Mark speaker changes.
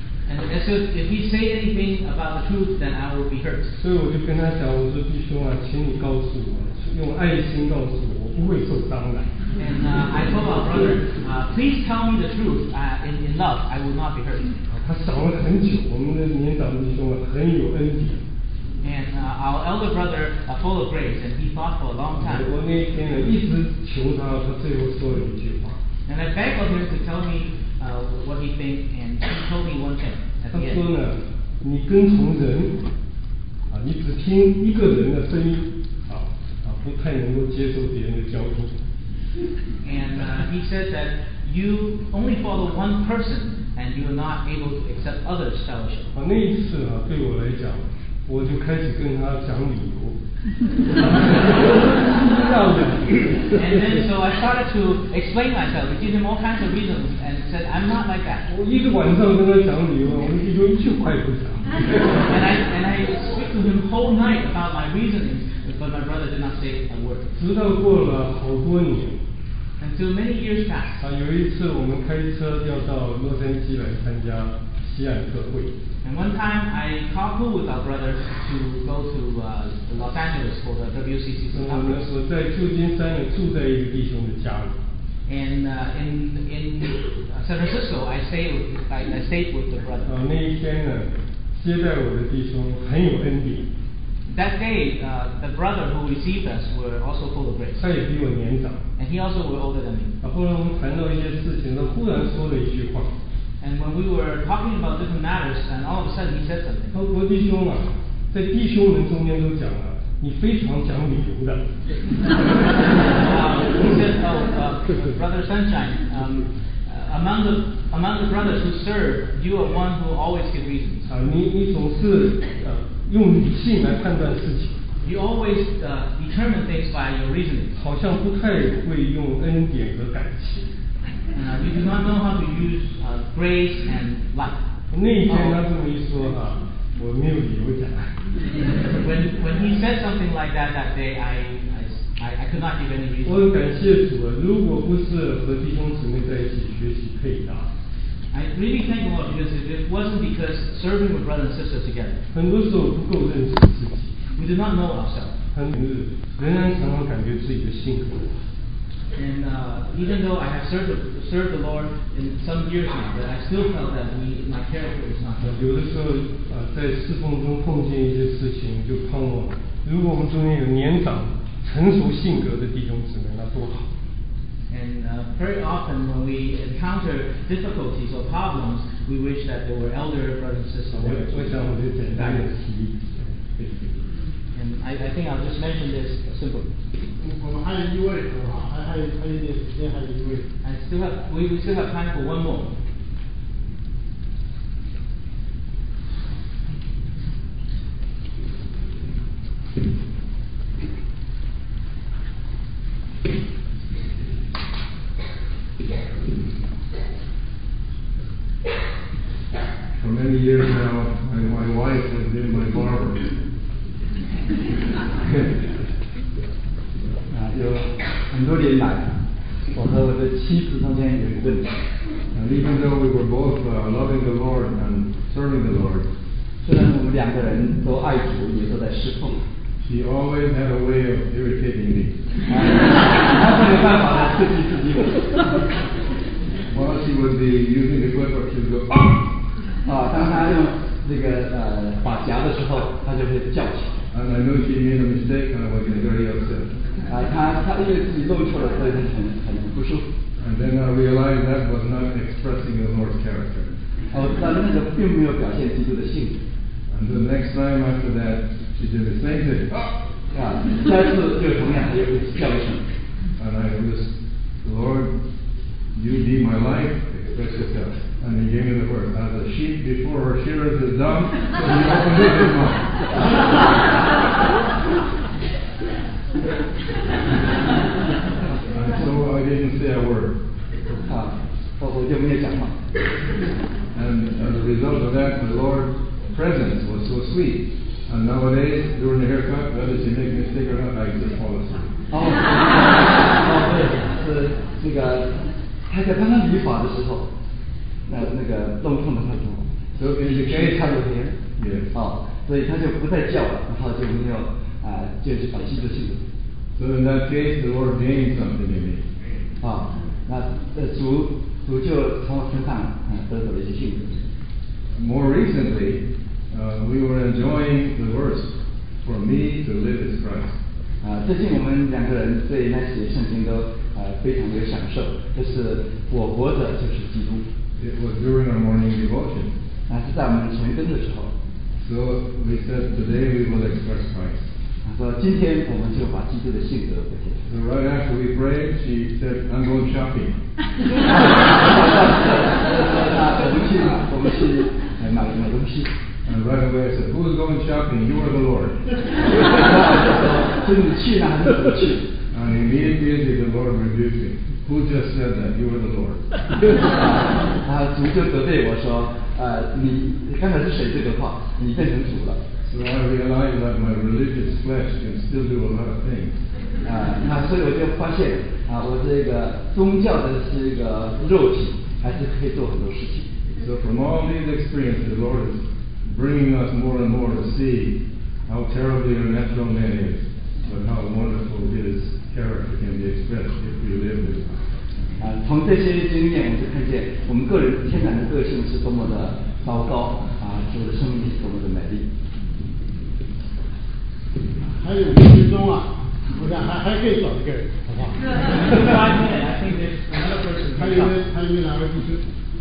Speaker 1: And as soon, if we say anything about the truth, then I will be hurt.
Speaker 2: 所以我就跟他讲，我说弟兄啊，请你告诉我，用爱心告诉我，我不会受伤的。
Speaker 1: And uh, I told our brother, uh, please tell me the truth. Uh, in, in love, I will not be hurt.
Speaker 2: 啊他想了很久，我们的年长弟兄啊，很有恩典。
Speaker 1: And uh, our elder brother, uh, full of grace, and he thought for a long
Speaker 2: 我
Speaker 1: time.
Speaker 2: 那一天呢，一直求他，他最后说了一句话，
Speaker 1: And I begged of him to tell me uh, what he thinks, and he told me one thing at
Speaker 2: 他
Speaker 1: the
Speaker 2: 说
Speaker 1: end.
Speaker 2: 呢，你跟从人啊，你只听一个人的声音啊啊，不太能够接受别人的交通。
Speaker 1: And uh, he said that you only follow one person, and you are not able to accept others' fellowship.
Speaker 2: 啊，那一次啊，对我来讲，我就开始跟他讲理由。 这样的，
Speaker 1: And then so I started to explain myself. I gave him all kinds of reasons and said, I'm not like that.
Speaker 2: 我一个晚上跟他讲理由，我们弟兄一句话也不讲。
Speaker 1: And I, and I speak to him whole night about my reasonings, but my brother did not say a word.
Speaker 2: 直到过了好多年，
Speaker 1: Until many years passed.
Speaker 2: 啊，有一次我们开车要到洛杉矶来参加西岸特会，
Speaker 1: And one time I carpool with our brother to go to uh, Los Angeles for the WCCC
Speaker 2: 我们
Speaker 1: conference.
Speaker 2: 我在旧金山呢住在一个弟兄的家里，
Speaker 1: And uh, in, in uh, San Francisco, I stayed with, I, I stayed with the brother.
Speaker 2: 啊，那一天呢接待我的弟兄很有恩典，
Speaker 1: That day, uh, the brother who received us were also full of grace.
Speaker 2: 他也比我年长。
Speaker 1: And he also were older than me.
Speaker 2: 啊，后来我们谈到一些事情，他忽然说了一句话，
Speaker 1: And when we were talking about different matters, and all of a sudden he said something.
Speaker 2: 他说：“国弟兄啊，在弟兄们中间都讲了，你非常讲理由的。
Speaker 1: Um, he said, "Oh, uh, brother Sunshine, um, uh, among the among the brothers who serve, you are one who always give reasons.
Speaker 2: 啊，你你总是啊用理性来判断事情，
Speaker 1: You always uh, determine things by your reasoning.
Speaker 2: 好像不太会用恩典和感情。
Speaker 1: Uh, you do not know how to use uh, grace and life."
Speaker 2: 那一天他这么一说啊，我没有理由讲。
Speaker 3: 嗯
Speaker 1: When when he said something like that that day, I I, I could not give any
Speaker 2: 我
Speaker 1: reason.
Speaker 2: 很感谢主啊！如果不是和弟兄姊妹在一起学习配搭，
Speaker 1: I really thank the Lord because if it wasn't because serving with brother and sister together,
Speaker 2: 很多时候不够认识自己，
Speaker 1: we do not know ourselves.
Speaker 2: 很仍然常常感觉自己的性格。
Speaker 1: And uh, even though I have served the, served the Lord in some years now, but I still felt that we, my character is not good.
Speaker 2: 呃有的时候啊、在侍奉中碰见一些事情，就盼望，如果我们中间有年长、成熟性格的弟兄姊妹，那多好！
Speaker 1: And uh, very often when we encounter difficulties or problems, we wish that there were elder brothers and
Speaker 2: 我我
Speaker 1: sisters.
Speaker 2: 想我就简单的提一提。对
Speaker 1: And I, I think I'll just mention this simply.
Speaker 4: 我们还有一位，好不好？还还有还有一点时间，还有一位。
Speaker 1: I still have, we, we still have time for one more.
Speaker 3: For many years now, my, my wife has been my barber. and
Speaker 5: 啊，有很多年来，我和我的妻子中间有一个问题，
Speaker 3: even though we were both uh, loving the Lord and serving the Lord,
Speaker 5: 虽然我们两个人都爱主，也都在侍奉，
Speaker 3: she always had a way of irritating me.
Speaker 5: 啊，她没有办法来刺激自己我。
Speaker 3: While she would be using the clipper, she would go, ah!
Speaker 5: 啊，当她用这个呃发夹的时候，她就会叫起
Speaker 3: And I knew she made a mistake and I was getting very upset.
Speaker 5: 来。啊，她她因为自己弄错了，所以她很很不舒服。
Speaker 3: And then I realized that was not expressing the Lord's character.
Speaker 5: 啊，我知道那个并没有表现基督的性格
Speaker 3: And the next time after that, she did the same thing. "Ah!"
Speaker 5: 啊，下一次就同样她又会叫一声。
Speaker 3: And I was, Lord, you be my life, express yourself. And he gave me the word, as a sheep before her shearers is dumb, so he opened up his mouth.
Speaker 5: 啊
Speaker 3: And so I didn't say a word.
Speaker 5: 啊，我我就没有讲话。
Speaker 3: And as a result of that, the Lord's presence was so sweet. And nowadays, during the haircut, whether she make a mistake or not, I just follow through.
Speaker 5: 哦，哦对，是那个他在帮他理发的时候，那那个弄痛了他头，
Speaker 3: So in the
Speaker 5: 因为
Speaker 3: case
Speaker 5: 看不明
Speaker 3: Yes.
Speaker 5: 啊，所以他就不再叫了，然后就没有啊，就是把基督信了
Speaker 3: so in that case, the Lord gained something in me.
Speaker 5: 啊。那呃主主就从我身上啊得到了一些幸福
Speaker 3: More recently, uh, we were enjoying the verse, "For me to live is Christ."
Speaker 5: 啊。最近我们两个人对那些圣经都啊非常的有享受，就是我活着就是基督
Speaker 3: It was during our morning devotion.
Speaker 5: 啊，是在我们晨更的时候，
Speaker 3: So we said today we will express Christ.
Speaker 5: 他说今天我们就把基督的性格表现出来。
Speaker 3: So right after we prayed, she said, "I'm going shopping."
Speaker 5: 那我们去买，我们去呃买买东西。
Speaker 3: And right away I said, "Who's going shopping? You are the Lord."
Speaker 5: 是你去呢还是不去？
Speaker 3: And immediately the Lord rebuked me. Who just said that? You are the Lord.
Speaker 5: 啊，主就责备我说，呃，你刚才是谁这个话？你变成主了。
Speaker 3: So I realized that my religious flesh can still do a lot of things.
Speaker 5: 啊、那所以我就发现啊、我这个宗教的这个肉体还是可以做很多事情。
Speaker 3: So from all these experiences, the Lord is bringing us more and more to see how terribly our natural man is, but how wonderful His character can be expressed if we live with Him.
Speaker 5: 啊、从这些经验，我就看见我们个人天然的个性是多么的糟糕啊，主的生命是多么的美丽。
Speaker 4: 还有一分钟啊，我想还还可以找一个人，好不好？
Speaker 1: Five minutes. I think there's another person.
Speaker 4: 还有
Speaker 1: who's
Speaker 4: 一
Speaker 1: up.
Speaker 4: 位，还有一位哪位弟兄？